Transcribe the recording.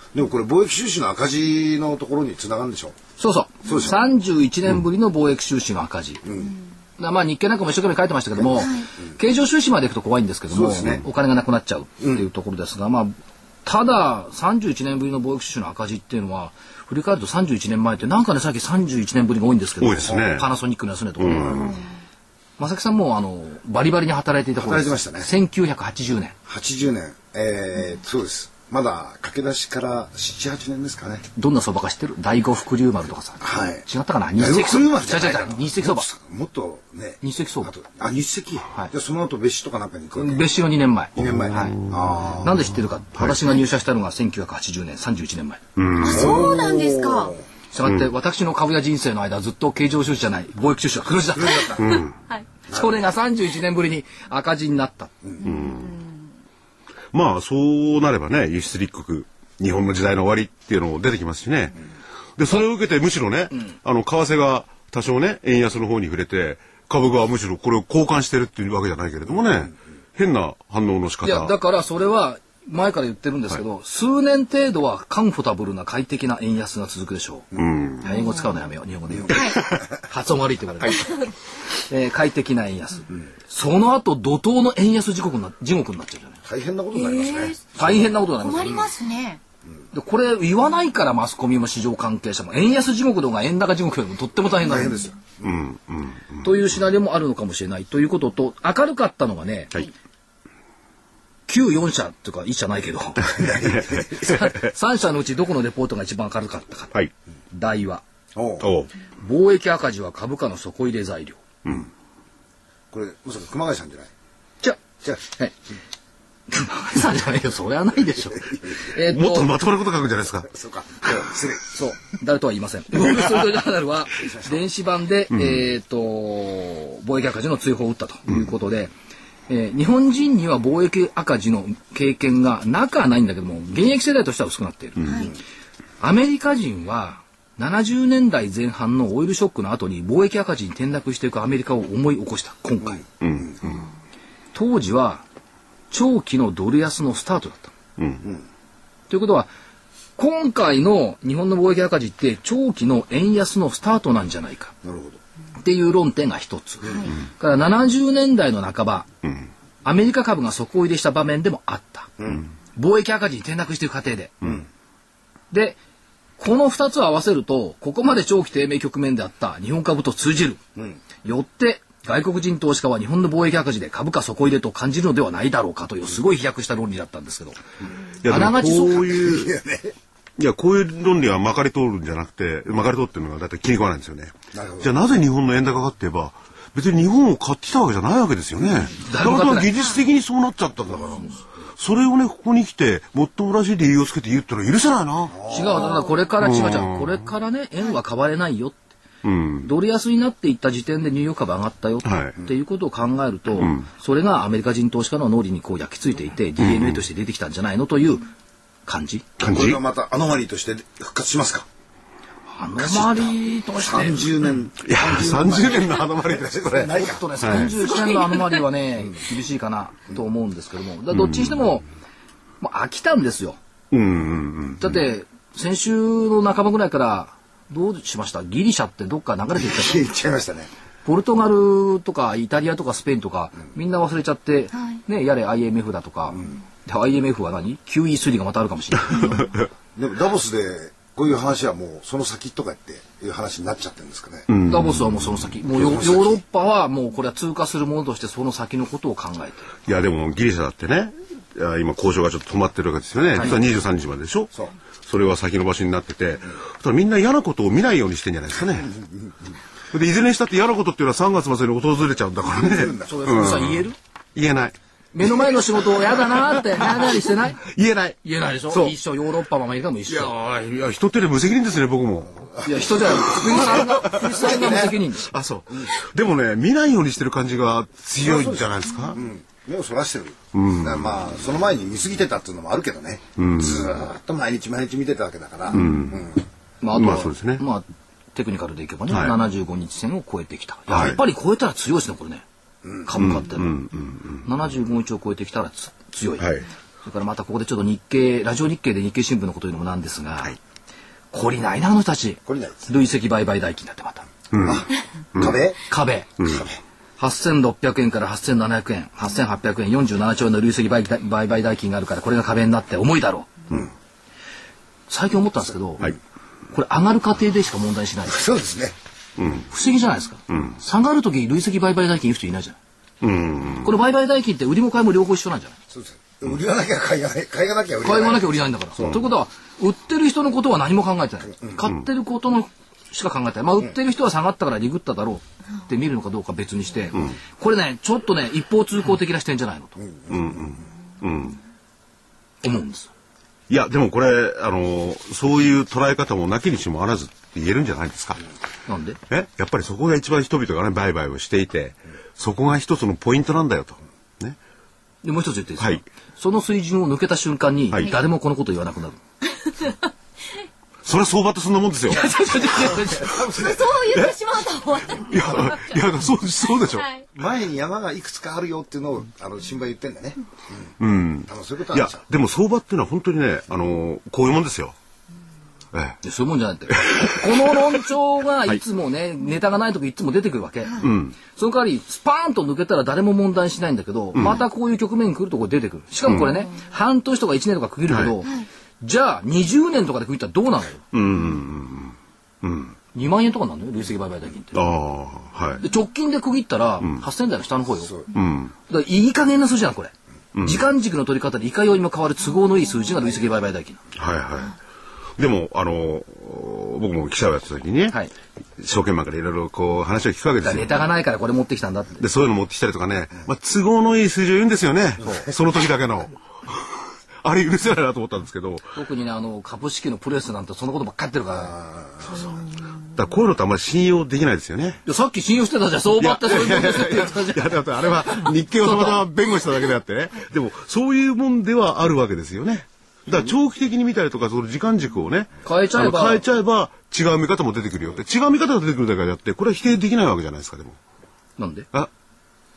でもこれ貿易収支の赤字のところにつながるんでしょそうそうそうでしょ31年ぶりの貿易収支の赤字、だまあ日経なんかも一生懸命書いてましたけども、経常収支までいくと怖いんですけども、そうですねお金がなくなっちゃうっていうところですが、まあただ31年ぶりの貿易収支の赤字っていうのは振り返ると31年前ってなんかねさっき31年ぶりが多いんですけど多いですねパナソニックの安値とか、正木さんもあのバリバリに働いていた頃です働いてまし1980年80年えー、そうですまだ駆け出しから78年ですかねどんな相場か知ってる第五福竜丸とかさ、はい違ったかな日赤それまでじゃない違う違う違う日赤相場もっとね日赤相場あとあ日赤、はいでその後別紙とかなんかに行くわけ、別紙の2年前2年前、はいああなんで知ってるか、私が入社したのが1980年31年前あそうなんですかしたがって、私の株や人生の間ずっと経常収支じゃない貿易収支は黒字だった、 はいそれが31年ぶりに赤字になった、まあそうなればね輸出立国日本の時代の終わりっていうのも出てきますしね、でそれを受けてむしろね、あの為替が多少ね円安の方に触れて株がむしろこれを交換してるっていうわけじゃないけれどもね、変な反応の仕方いやだからそれは前から言ってるんですけど、数年程度はカンフォタブルな快適な円安が続くでしょう、英語使うのやめよう日本語で言う、発音悪いって言われる、えー快適な円安、その後怒涛の円安時刻にな地獄になっちゃうじゃない大変なことになりますね、大変なことになります困よりますねでこれ言わないからマスコミも市場関係者も円安地獄の方が円高地獄よりもとっても大変なん大変でですすよよ。というシナリオもあるのかもしれないということと明るかったのがね、はい旧4社というか1社ないけど 3社のうちどこのレポートが一番明るかったかはい大和おうおう貿易赤字は株価の底入れ材料これまさか熊谷さんじゃないじゃじゃああはい 熊谷さんじゃないよそれはないでしょえーもっとまともなこと書くんじゃないですかそうかじゃあ失礼そう誰とは言いません。ウォール・ストリート・ジャーナルは、電子版で、えっと、貿易赤字の追放を打ったということで、えー日本人には貿易赤字の経験がなくはないんだけども、現役世代としては薄くなっている。アメリカ人は、70年代前半のオイルショックの後に貿易赤字に転落していくアメリカを思い起こした、今回。当時は、長期のドル安のスタートだった。ということは、今回の日本の貿易赤字って長期の円安のスタートなんじゃないかなるほど。っていう論点が一つ。から70年代の半ば、アメリカ株が底入れした場面でもあった。貿易赤字に転落していく過程で。で、この2つを合わせると、ここまで長期低迷局面であった日本株と通じる。よって、外国人投資家は日本の貿易赤字で株価底入れと感じるのではないだろうかというすごい飛躍した論理だったんですけど、いや、あでなもがこうちそういう、いや、こういう論理はまかり通るんじゃなくて、まかり通ってるのがだって気に食わないんですよねなるほ。どじゃあなぜ日本の円高かって言えば、別に日本を買ってきたわけじゃないわけですよね。だ誰かも買ってならい技術的にそうなっちゃったんだから。それをね、ここに来て、もっともらしい理由をつけて言うってのは許せないな。違う、だからこれから違うじゃん。これからね、円は買われないよって。ドル安になっていった時点でニューヨーク株上がったよ、はいっていうことを考えると、それがアメリカ人投資家の脳裏にこう焼き付いていて、DNA として出てきたんじゃないのという感じ。感こじれがまたアノマリーとして復活しますかあのまりとして。 ?30 年。いや、30年の花まりですよ、これ。ないか。とね、31年のアノマリはね、厳しいかなと思うんですけども、だからどっちにしても、もう飽きたんですよ。うんうんうん。だって、先週の半ばぐらいから、どうしましたギリシャってどっか流れていっちゃった消えちゃいましたね。ポルトガルとかイタリアとかスペインとか、みんな忘れちゃって、ね、やれ IMF だとか、で IMF は何 ?QE3 がまたあるかもしれない。でもダボスでこういう話はもうその先とかっていう話になっちゃってるんですかね。ダボスはもうその先。もうヨヨーロッパはもうこれは通過するものとしてその先のことを考えてる。いや、でもギリシャだってね、いや今交渉がちょっと止まってるわけですよね。実は23日まででしょそうそれは先延ばしになってて、ただみんな嫌なことを見ないようにしてんじゃないですかね。で、いずれにしたって嫌なことっていうのは3月末に訪れちゃうんだからね。それ、古さん言える、言えない。目の前の仕事を嫌だなー って、なだりしてない言えない。言えないでしょそう一緒、ヨーロッパもアメリカも一いや緒。ーいや、人手で無責任ですね、僕も。いや、人じゃ ない。国さんが、国さんが無責任です。あ、そう。でもね、見ないようにしてる感じが強いんじゃないですか。目をそらしてる、だからまあその前に見過ぎてたっていうのもあるけどね、ずーっと毎日毎日見てたわけだから、うんまあ、あとは、まあそうですねまあ、テクニカルでいけばね、はい75日線を超えてきた。はいやっぱり超えたら強いですね、これね。株価ってのは。75日を超えてきたらつ強い。はいそれからまたここでちょっと日経、ラジオ日経で日経新聞のこと言うのもなんですが、懲りないな、あの人たち。懲りないです累積売買代金だってまた。あ壁、壁。8600円から8700円、8800円、47兆円の累積売売買代金があるから、これが壁になって重いだろう。最近思ったんですけど、はいこれ上がる過程でしか問題しない。そうですね不思議じゃないですか。下がるとき累積売買代金言う人いないじゃない。これ売買代金って売りも買いも両方一緒なんじゃないそうです売りはなきゃ買いがない買いがなきゃ売り買いがなきゃゃ売りないんだから。ということは、売ってる人のことは何も考えてない。買ってることのしか考えてない。まあ、売ってる人は下がったからリグっただろうって見るのかどうか別にして、これね、ちょっとね、一方通行的な視点じゃないのと。思うんです。いや、でもこれ、あの、そういう捉え方もなきにしもあらずって言えるんじゃないですか。なんでえやっぱりそこが一番人々がね売買をしていてそこが一つのポイントなんだよと。ね、で、もう一つ言っていいですか、はいその水準を抜けた瞬間にはい、誰もこのこと言わなくな る。それは相場ってそんなもん ですよ。いそう言ってしまうと終わった。や、いや、そう、そうでしょ。はい。前に山がいくつかあるよっていうのをあの新聞は言ってんだねうん、あのそういうこといなんでやすよ、でも相場っていうのは本当にね、あの、こういうもんですよ。えいやそういうもんじゃないって。この論調がいつもね、ネタがない時いつも出てくるわけ。その代わり、スパーンと抜けたら誰も問題にしないんだけど、またこういう局面に来るとこれ出てくる。しかもこれね、半年とか1年とか区切るけど、じゃあ20年とかで区切ったらどうなのよ。2万円とかなのよ、累積売買代金ってえ。ああ、はい。で直近で区切ったら、8000台の下の方よ。だからいい加減な数字なの、これ。時間軸の取り方でいかようにも変わる都合のいい数字が累積売買代金なの。はいはい。でも、あの、僕も記者をやってた時にね、はい証券マンからいろいろこう話を聞くわけでだかすらよネ。タがないからこれ持ってきたんだって。で、そういうの持ってきたりとかね、まあ、都合のいい数字を言うんですよね。その時だけの。 あれ許せないなと思ったんですけど、特にねあの株式のプレスなんてそんなことばっかり言ってるからねだからこういうのってあんまり信用できないですよね。いやさっき信用してたじゃん相場ってそういうもんですって言ってたじゃんいや、だってあれは日経をたまたま弁護しただけであってね。でも、そういうもんではあるわけですよね。だから長期的に見たりとか、その時間軸をね、変えちゃえばあの変えちゃえば違う見方も出てくるよって。違う見方が出てくるだけであって、これは否定できないわけじゃないですか、でも。なんであ、